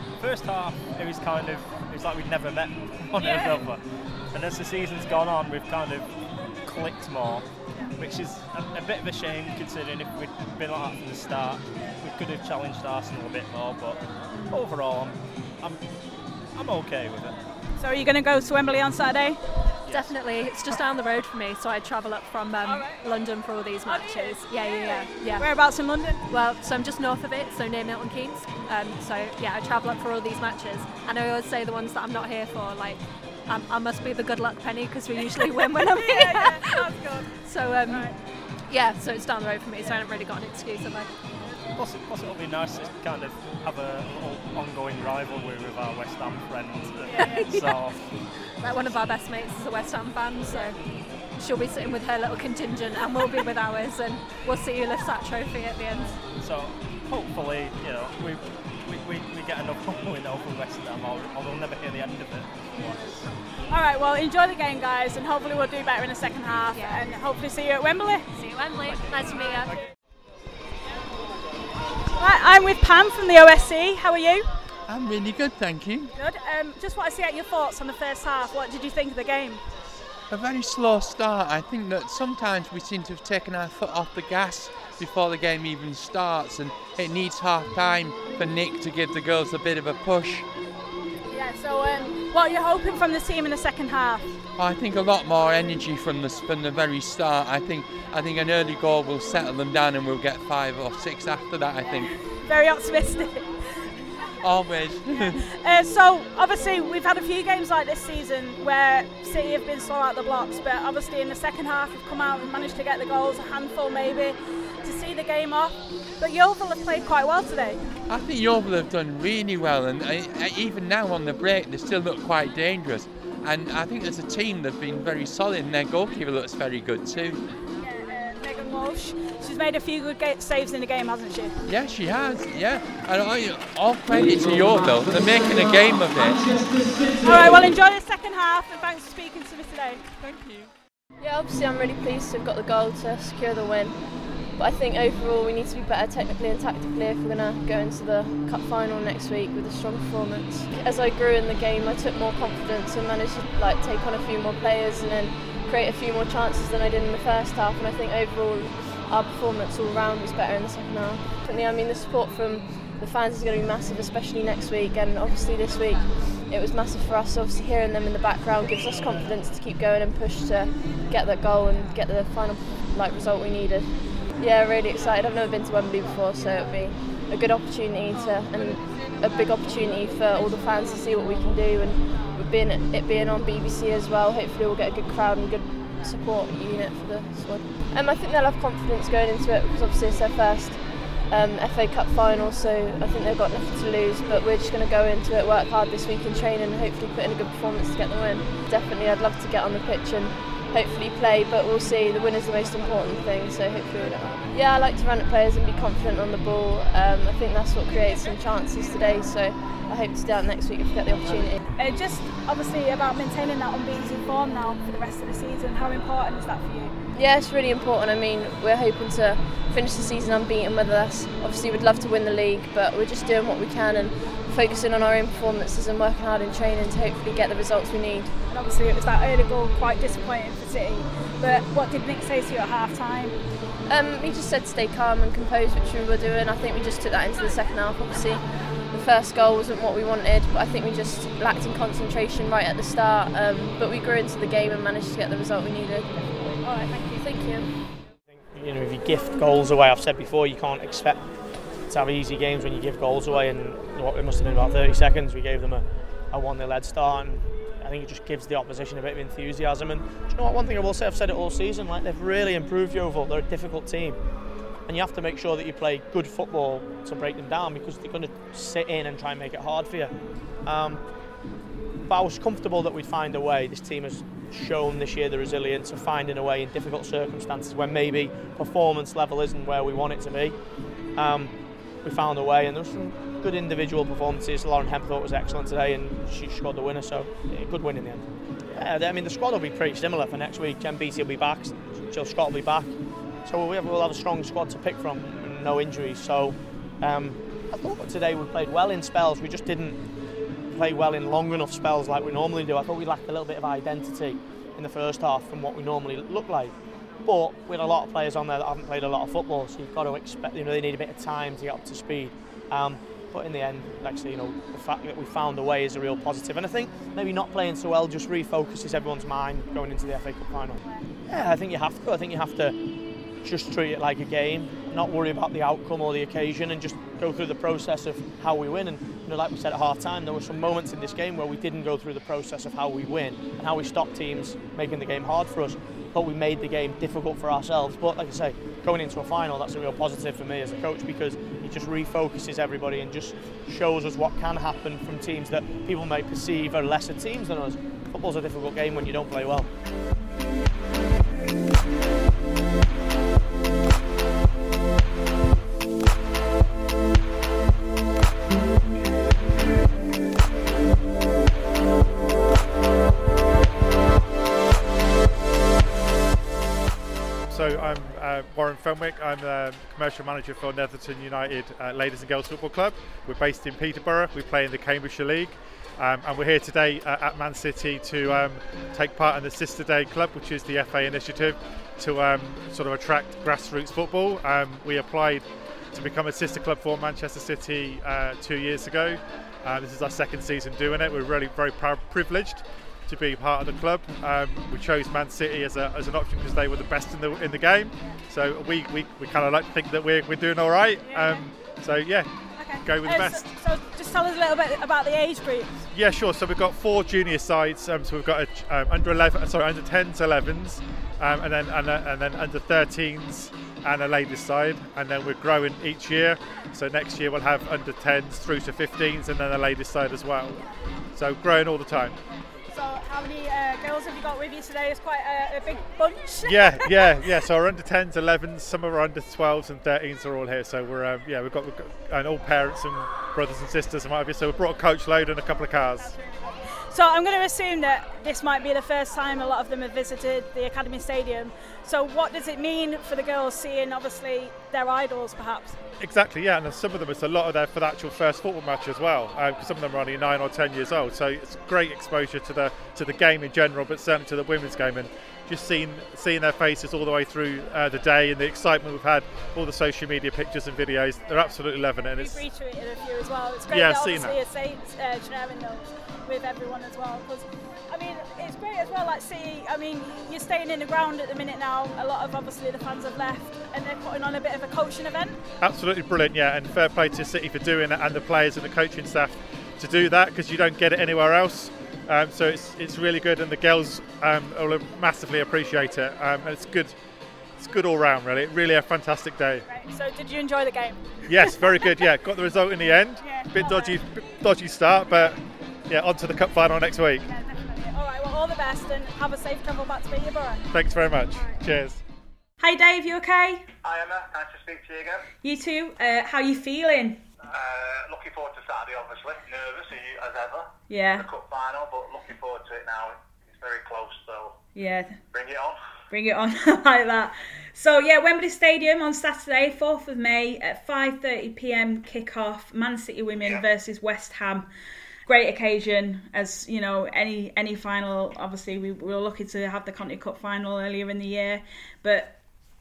first half it was kind of it was like we'd never met one Yeah. another, and as the season's gone on, we've kind of clicked more, which is a, a bit of a shame considering if we'd been like that from the start, we could have challenged Arsenal a bit more. But overall, I'm I'm, I'm okay with it. So are you going to go to Wembley on Saturday? Definitely, it's just down the road for me, so I travel up from um, Alright. London for all these matches. Yeah, yeah, yeah, yeah. Whereabouts in London? Well, so I'm just north of it, so near Milton Keynes. Um, so yeah, I travel up for all these matches, and I always say the ones that I'm not here for, like. Um, I must be the good luck penny because we usually win when I'm here. sounds good. So um, yeah, so it's down the road for me, so I haven't really got an excuse. Have I? Plus, it- plus it'll be nice to kind of have a little ongoing rivalry with our West Ham friends. So Like one of our best mates is a West Ham fan, so she'll be sitting with her little contingent, and we'll be with ours, and we'll see who lifts that trophy at the end. So hopefully, you know, we we, we, we get another win over West Ham, or, or we'll never hear the end of it. All right, well, enjoy the game, guys, and hopefully we'll do better in the second half, Yeah. and hopefully see you at Wembley. See you, Wembley. Nice to meet you. Right, I'm with Pam from the OSC. How are you? I'm really good, thank you. Good. Um, just want to see out your thoughts on the first half. What did you think of the game? A very slow start. I think that sometimes we seem to have taken our foot off the gas before the game even starts, and it needs half time for Nick to give the girls a bit of a push. Yeah. So, um, what are you hoping from the team in the second half? I think a lot more energy from the from the very start. I think I think an early goal will settle them down, and we'll get five or six after that. I think Very optimistic. always. Uh, so obviously we've had a few games like this season where City have been slow out the blocks, but obviously in the second half we've come out and managed to get the goals, a handful maybe, to see the game off. But Yeovil have played quite well today. I think Yeovil have done really well, and I, I, even now on the break, they still look quite dangerous. And I think as a team, they've been very solid, and their goalkeeper looks very good too. Yeah, uh, Megan Walsh, she's made a few good ga- saves in the game, hasn't she? Yeah, she has. Yeah, and I, all credit to Yeovil. They're making a game of it. All right, well enjoy the second half and thanks for speaking to me today. Thank you. Yeah, obviously I'm really pleased to have got the goal to secure the win. But I think overall we need to be better technically and tactically if we're going to go into the cup final next week with a strong performance. As I grew in the game, I took more confidence and managed to like take on a few more players and then create a few more chances than I did in the first half. And I think overall our performance all round was better in the second half. Definitely, I mean the support from the fans is going to be massive, especially next week and obviously this week. It was massive for us. Obviously, hearing them in the background gives us confidence to keep going and push to get that goal and get the final like result we needed. Yeah, really excited. I've never been to Wembley before, so it'll be a good opportunity to and a big opportunity for all the fans to see what we can do. And being it being on BBC as well, hopefully we'll get a good crowd and good support unit for the squad. Um, I think they'll have confidence going into it because obviously it's their first um, FA Cup final, so I think they've got nothing to lose. But we're just going to go into it, work hard this week in training, and hopefully put in a good performance to get the win. Definitely, I'd love to get on the pitch and hopefully play, but we'll see. The win is the most important thing, so hopefully we'll. Yeah, I like to run at players and be confident on the ball. Um, I think that's what creates some chances today, so I hope to do that next week if we get the opportunity. Uh, just obviously about maintaining that unbeaten form now for the rest of the season. How important is that for you? Yeah, it's really important. I mean, we're hoping to finish the season unbeaten, whether that's obviously we'd love to win the league, but we're just doing what we can and focusing on our own performances and working hard in training to hopefully get the results we need. And obviously it was that early goal quite disappointing for City. But what did Nick say to you at half time? Um, he just said stay calm and composed, which we were doing. I think we just took that into the second half. Obviously, the first goal wasn't what we wanted, but I think we just lacked in concentration right at the start. Um, but we grew into the game and managed to get the result we needed. All right, thank you. Thank you. you know, if you gift goals away, I've said before, you can't expect to have easy games when you give goals away. And what it must have been about 30 seconds, we gave them a, a 1 0 lead start. And I think it just gives the opposition a bit of enthusiasm. And do you know what? One thing I will say, I've said it all season, like they've really improved Yeovil. They're a difficult team. And you have to make sure that you play good football to break them down because they're going to sit in and try and make it hard for you. Um, but I was comfortable that we'd find a way. This team has shown this year the resilience of finding a way in difficult circumstances when maybe performance level isn't where we want it to be. Um, we found a way, and there was some good individual performances. Lauren Hempthorpe was excellent today, and she scored the winner, so yeah, good win in the end. Yeah, I mean the squad will be pretty similar for next week. MBC will be back, Jill Scott will be back, so we'll have, we'll have a strong squad to pick from, no injuries. So um, I thought today we played well in spells. We just didn't play well in long enough spells like we normally do. I thought we lacked a little bit of identity in the first half from what we normally look like. But with a lot of players on there that haven't played a lot of football, so you've got to expect, you know, they need a bit of time to get up to speed. Um, but in the end, actually, you know, the fact that we found a way is a real positive. And I think maybe not playing so well just refocuses everyone's mind going into the FA Cup final. Yeah, I think you have to. I think you have to just treat it like a game, not worry about the outcome or the occasion, and just go through the process of how we win. And you know, like we said at half time, there were some moments in this game where we didn't go through the process of how we win and how we stop teams making the game hard for us. But we made the game difficult for ourselves. But like I say, going into a final, that's a real positive for me as a coach because it just refocuses everybody and just shows us what can happen from teams that people may perceive are lesser teams than us. Football's a difficult game when you don't play well. Warren Fenwick. I'm the commercial manager for Netherton United uh, Ladies and Girls Football Club. We're based in Peterborough. We play in the Cambridgeshire League. Um, and we're here today uh, at Man City to um, take part in the Sister Day Club, which is the FA initiative to um, sort of attract grassroots football. Um, we applied to become a sister club for Manchester City uh, two years ago. Uh, this is our second season doing it. We're really very proud, privileged to be part of the club. Um, we chose Man City as, a, as an option because they were the best in the in the game. So we, we, we kind of like to think that we're, we're doing all right. Um, so yeah, go with the Uh, best. So, so just tell us a little bit about the age groups. Yeah, sure. So we've got four junior sides. Um, so we've got a, um, under 11, sorry, under 10s, 11s, um, and then and, uh, and then under 13s and a ladies side. And then we're growing each year. So next year we'll have under 10s through to 15s, and then a ladies side as well. So growing all the time. So how many uh, girls have you got with you today? It's quite a, a big bunch. Yeah, yeah, yeah. So our under 10s, 11s, some of our under 12s and 13s are all here. So we're um, yeah, we've got, we've got and all parents and brothers and sisters and what have you. So we've brought a coach load and a couple of cars. So I'm going to assume that this might be the first time a lot of them have visited the Academy Stadium. So what does it mean for the girls seeing obviously their idols perhaps? Exactly, yeah, and some of them it's a lot of their for the actual first football match as well. Um, because some of them are only nine or ten years old, so it's great exposure to the to the game in general, but certainly to the women's game, and just seeing seeing their faces all the way through uh, the day and the excitement we've had, all the social media pictures and videos, they're absolutely loving it. And We've it's retweeted a few as well. It's great Yeah, that seen obviously Saints uh, sharing those with everyone as well. Because I mean, it's great as well. Like, see, I mean, you're staying in the ground at the minute now. A lot of obviously the fans have left, and they're putting on a bit of a coaching event. absolutely brilliant, yeah, and fair play to City for doing it, and the players and the coaching staff to do that because you don't get it anywhere else. Um, so it's it's really good, and the girls um, will massively appreciate it. Um, and it's good. It's good all round, really. Really a fantastic day. Right. So, did you enjoy the game? Yes, very good. Yeah, got the result in the end. Yeah, Bit dodgy, bit dodgy start, but yeah, on to the cup final next week. Yeah, definitely. All right. Well, all the best, and have a safe travel back to Peterborough. Thanks very much. Cheers. Hi Dave, you okay? Hi Emma, nice to speak to you again. You too. Uh, how you feeling? Uh, looking forward to Saturday, obviously. Nervous as ever. Yeah. The cup final, but looking forward to it now. It's very close, so Yeah. bring it on. Bring it on like that. So yeah, Wembley Stadium on Saturday, 4th of May at 5:30 p.m. kick-off. Man City women Yeah. versus West Ham. Great occasion, as you know, any any final. Obviously, we, we were lucky to have the Conti Cup final earlier in the year, but